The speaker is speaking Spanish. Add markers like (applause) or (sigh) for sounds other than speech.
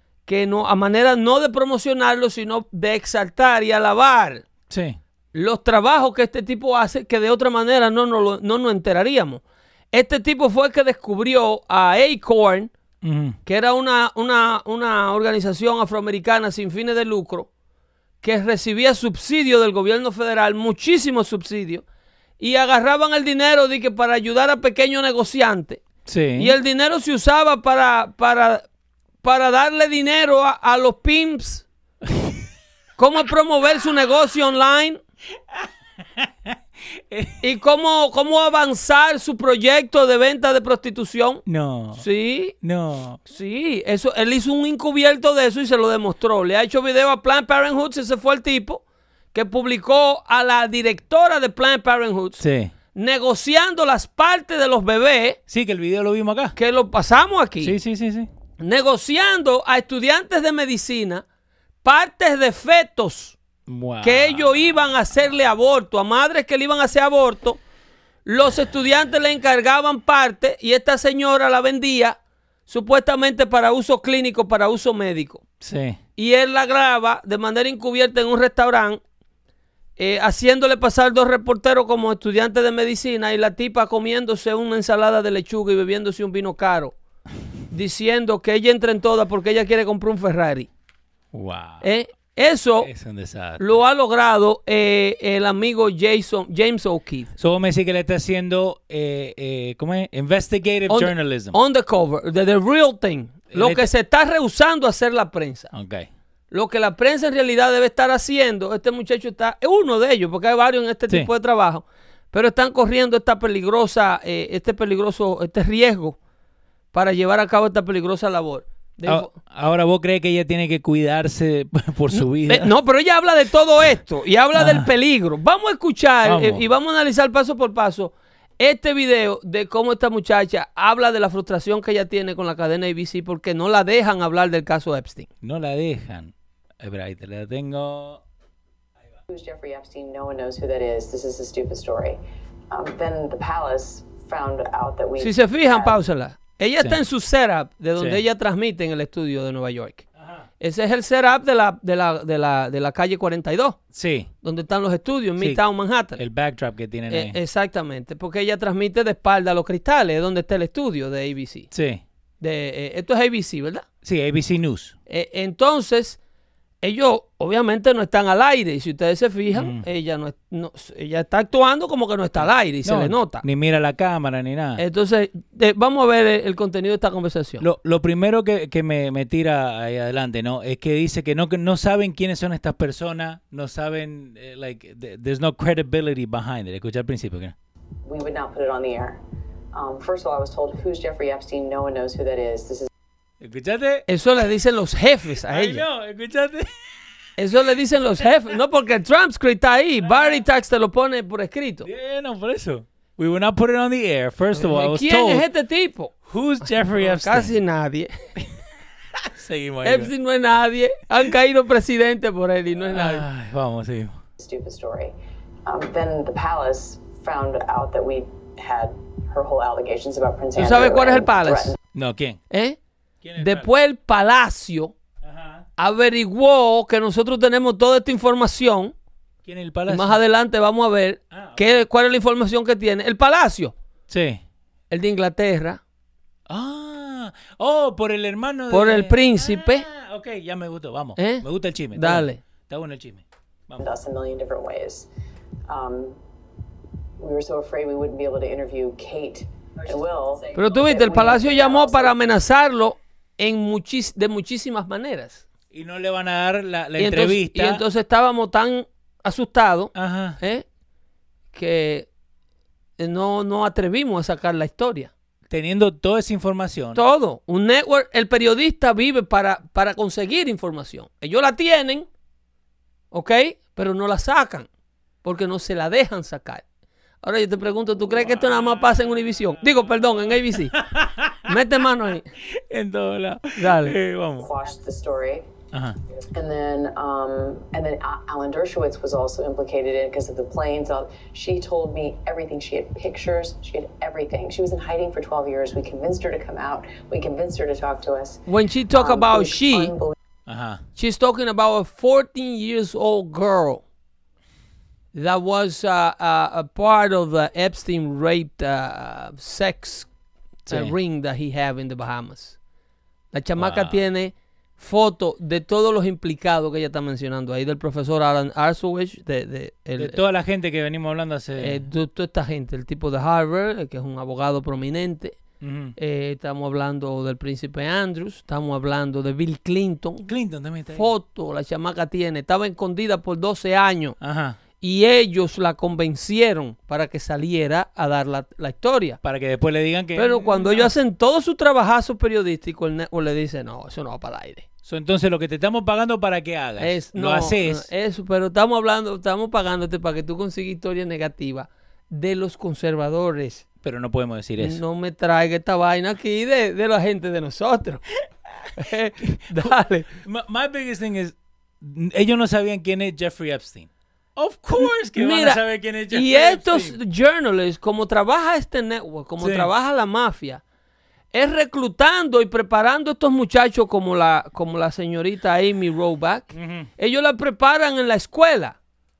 que no, a manera no de promocionarlo, sino de exaltar y alabar Sí. los trabajos que este tipo hace que de otra manera no nos lo- no nos enteraríamos. Este tipo fue el que descubrió a Acorn, Ujú. que era una, una, una organización afroamericana sin fines de lucro, que recibía subsidio del gobierno federal, muchísimos subsidios, y agarraban el dinero de que para ayudar a pequeños negociantes. Sí. Y el dinero se usaba para, para, para darle dinero a, a los (laughs) pimps. Cómo promover su negocio online. Y cómo, cómo avanzar su proyecto de venta de prostitución. No. Sí, No. sí. Eso, él hizo un encubierto de eso y se lo demostró. Le ha hecho video a Planned Parenthood. Ese fue el tipo que publicó a la directora de Planned Parenthood Sí. negociando las partes de los bebés Sí, que el video lo vimos acá. que lo pasamos aquí. Sí, sí, sí, sí. negociando a estudiantes de medicina partes de fetos Wow. que ellos iban a hacerle aborto, a madres que le iban a hacer aborto, los estudiantes le encargaban parte y esta señora la vendía supuestamente para uso clínico, para uso médico. Sí. Y él la graba de manera encubierta en un restaurante, eh, haciéndole pasar dos reporteros como estudiantes de medicina y la tipa comiéndose una ensalada de lechuga y bebiéndose un vino caro, diciendo que ella entra en todas porque ella quiere comprar un Ferrari. Wow. Eh, eso Es un desastre. lo ha logrado eh, el amigo Jason, James O'Keefe. So, vos me decís que le está haciendo, eh, eh, ¿cómo es? Investigative On the- journalism. Eh, On the cover, the, the real thing. Lo Le- que se está rehusando a hacer la prensa. ok. Lo que la prensa en realidad debe estar haciendo, este muchacho está, es uno de ellos, porque hay varios en este Sí. tipo de trabajo, pero están corriendo esta peligrosa, eh, este peligroso, este riesgo para llevar a cabo esta peligrosa labor. De Ah, info- Ahora, ¿vos crees que ella tiene que cuidarse (laughs) por su vida? Eh, no, pero ella habla de todo esto y habla del peligro. Vamos a escuchar Ah. Vamos. eh, y vamos a analizar paso por paso este video de cómo esta muchacha habla de la frustración que ella tiene con la cadena ABC porque no la dejan hablar del caso Epstein. No la dejan. Espera, ahí te la tengo. Who's Jeffrey Epstein? No one knows who that is. This is a stupid story. Um, then the palace found out that we. Si se fijan, pausala. Ella está en su setup de donde Sí. ella transmite en el estudio de Nueva York. Ese es el setup de la, de la, de la, de la calle 42, Sí, donde están los estudios, en Sí. Midtown Manhattan. el backdrop que tienen Eh, ahí. exactamente, porque ella transmite de espalda a los cristales, es donde está el estudio de ABC. Sí, De, eh, esto es ABC, ¿verdad? sí, ABC News. Eh, entonces, ellos obviamente no están al aire. Y si ustedes se Mm. fijan, ella no, es- no- ella está actuando como que no está al aire y se No, le nota. Eh, Ni mira la cámara ni nada. Entonces, de- vamos a ver el, el contenido de esta conversación. Lo, lo primero que, que me, me tira ahí adelante, ¿no? Es que dice que no, que no saben quiénes son estas personas, no saben, eh, like, th- there's no credibility behind it. Escucha al principio. que- We would not put it on the air. Um, first of all, I was told, who's Jeffrey Epstein? No one knows who that is. This is ¿Escuchaste? Eso le dicen los jefes a Ay, ella. no, ¿escuchaste? Eso le dicen los jefes. No, porque el transcript está ahí. Barry Tax te lo pone por escrito. Yeah, no, por eso. We will not put it on the air. First of all, I was ¿Quién told, es este tipo? who's Jeffrey Epstein? Casi nadie. Seguimos ahí. Epstein no es nadie. Han caído presidente por él y no Ah. es nadie. Ay, vamos, seguimos. a stupid story. Um, then the palace found out that we had her whole allegations about Prince ¿Tú Andrew. sabes cuál es el and palace? threatened No, ¿quién? ¿Eh? ¿Quién es Después el Palacio averiguó que nosotros tenemos toda esta información. ¿Quién es el Y palacio? más adelante vamos a ver Ah, ok. qué, cuál es la información que tiene. El Palacio, Sí. el de Inglaterra, Ah, oh, por el hermano de- Por el príncipe. Ah, ok, ya me gustó, vamos. ¿Eh? Me gusta el chisme. está Dale. bueno. Está bueno el chisme. us a million different ways. Um, we were so afraid we wouldn't be able to interview Kate and Will. Pero tú viste, el Palacio llamó para amenazarlo en muchis- de muchísimas maneras. Y no le van a dar la, la y, entonces, entrevista. Ah. y entonces estábamos tan asustados Ajá. ¿eh? que eh, no, no atrevimos a sacar la historia. Teniendo toda esa información. Todo. Un network, el periodista vive para, para conseguir información. Ellos la tienen, ¿ok? Pero no la sacan porque no se la dejan sacar. Ahora yo te pregunto, ¿tú crees que esto nada más pasa en Univision? Digo, perdón, en ABC. Mete mano ahí. en todo lado. Dale. Eh, vamos. Quashed the story. Uh-huh. Ajá. And then, um, and then A- Alan Dershowitz was also implicated in because of the planes. Uh, She told me everything. She had pictures. She had everything. She was in hiding for 12 years. We convinced her to come out. We convinced her to talk to us. When she talk Um, it about was she, unbelievable. Ajá. she's talking about a 14 years old girl that was uh, uh, a part of the Epstein rape uh, sex uh, Sí. ring that he have in the Bahamas. La chamaca tiene fotos de todos los implicados que ella está mencionando ahí, del profesor Alan Arsovich, de, de, el- De toda la gente que venimos hablando hace. eh, de toda esta gente, el tipo de Harvard, eh, que es un abogado prominente. Ujú. Eh, estamos hablando del príncipe Andrews, estamos hablando de Bill Clinton, Clinton también está ahí. foto la chamaca tiene. Estaba escondida por 12 años Ajá. y ellos la convencieron para que saliera a dar la, la historia. Para que después le digan que. Pero cuando No. ellos hacen todo su trabajazo periodístico, el network le dice, no, eso no va para el aire. So, entonces lo que te estamos pagando para que hagas. Es, lo no, haces. no, Eso, pero estamos hablando, estamos pagándote para que tú consigas historia negativa de los conservadores. Pero no podemos decir eso. No me traiga esta vaina aquí de, de la gente (laughs) de nosotros. (laughs) Dale. My, my biggest thing is, n- ellos no sabían quién es Jeffrey Epstein. Of course que van Mira, a saber quién es Jeffrey y estos Epstein. journalists, como trabaja este network, como Sí. trabaja la mafia, es reclutando y preparando estos muchachos como la, como la señorita Amy Roback. Ellos la preparan en la escuela.